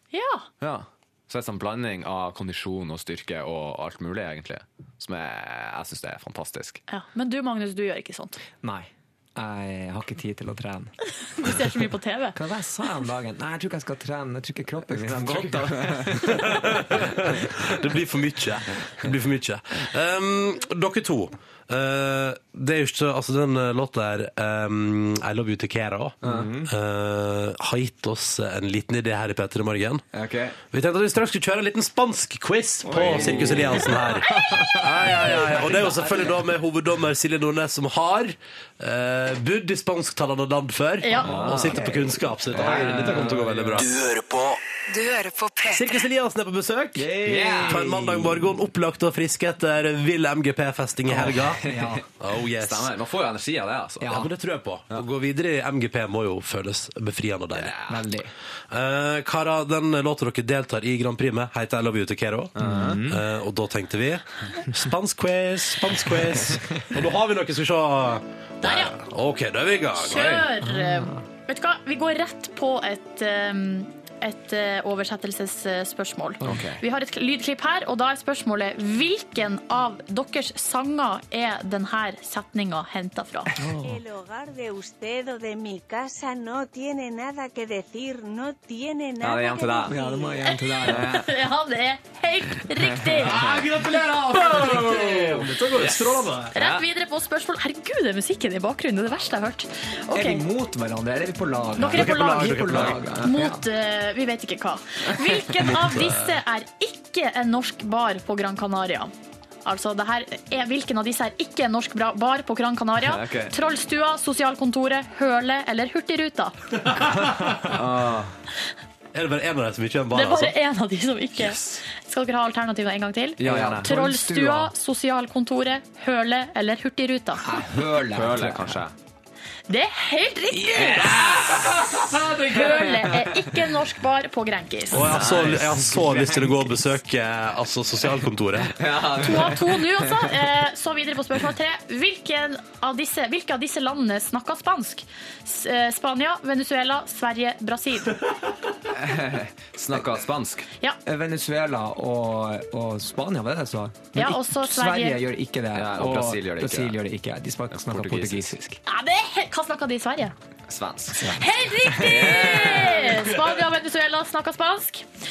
Ja, Ja. Så det er en sånn blanding av kondisjon og styrke og alt mulig, egentlig. Som jeg, jeg syns er fantastisk. ja. Men du Magnus, du gjør ikke sånt. Nei. Jeg har ikke tid til å trene. Du ser så mye på TV. Hva var det jeg sa om dagen? Nei, jeg tror ikke jeg skal trene. Jeg tror ikke kroppen min har Godt, godt da. av det. Det blir for mye. Det blir for mye. Um, dere to. eh, det er jo ikke Altså, den eh, låta der, ehm, 'I Love You Til Kera', eh, har gitt oss en liten idé her i P3 Morgen. Ok. Vi tenkte at vi straks skulle kjøre en liten spansk quiz på Oi. Sirkus Eliassen her. Ja, ja, ja, ja. Og det er jo selvfølgelig da med hoveddommer Silje Nordnes, som har eh, bodd i spansktalende land før, Ja. og sitter på kunnskap. Så dette, her- dette kommer til å gå veldig bra. Du hører på P3. Sirkus Eliassen er på besøk. Ta en mandag morgen, opplagt og frisk etter vill MGP-festing i helga. Ja. Oh yes. Stemmer. Man får jo energi av det, altså. Ja. men det tror jeg på. Å gå videre i MGP må jo føles befriende og deilig. Eh, Kara, den låta dere deltar i Grand Prix med, heter I Love You To Kero. Eh, og da tenkte vi spansk quiz, spansk quiz. Og da har vi noe, skal vi se. Der, ja. OK, da er vi i gang. Kjør! eh, Vet du hva, vi går rett på et um, et eh, oversettelsesspørsmål. Ok. Vi har et lydklipp her, og da er spørsmålet hvilken av deres sanger er denne setninga henta fra? El hogar de usted o de mi casa no tiene nada que decir, no tiene Ja, nada que det er hjem til deg. Ja, det må hjem til deg. Ja, det er helt riktig! Ja, gratulerer! Dette går jo strålende. Rett videre på spørsmål. Herregud, det er musikken i bakgrunnen. Det er det verste jeg har hørt. Ok. Er vi mot hverandre, eller er vi på lag? Dere er på lag. Dere er på lag. Ja. Mot eh, vi vet ikke hva. Hvilken av disse er ikke en norsk bar på Gran Canaria? Altså, det her er, Hvilken av disse er ikke en norsk bra- bar på Gran Canaria? Ok. Trollstua, Sosialkontoret, Høle eller Hurtigruta? Ah. Er det bare én av dem som ikke er en det bar? er bare altså? én av de som ikke Skal dere ha alternativene en gang til? Ja, gjerne. Trollstua, Sosialkontoret, Høle eller Hurtigruta? Høle, Høle kanskje. Det er helt riktig! Høle er ikke en norsk bar på Grenkis. Å, jeg, har så, jeg har så lyst til å gå og besøke eh, altså, sosialkontoret. To av to nå, altså. Eh, Så videre på spørsmål tre. Hvilken av disse, hvilke av disse landene snakker spansk? S eh, Spania, Venezuela, Sverige, Brasil. Snakka spansk. Ja. Eh, Venezuela og, og Spania, var det det du sa? Men Ja, ikk- også Sverige. Sverige gjør ikke det. Ja, og Brasil gjør det ikke. Brasil gjør det ikke. De snakker snakker portugisisk. Ja, det er, he- hva snakker de i Sverige? Svensk. Helt riktig! Spania og Venezuela snakker spansk.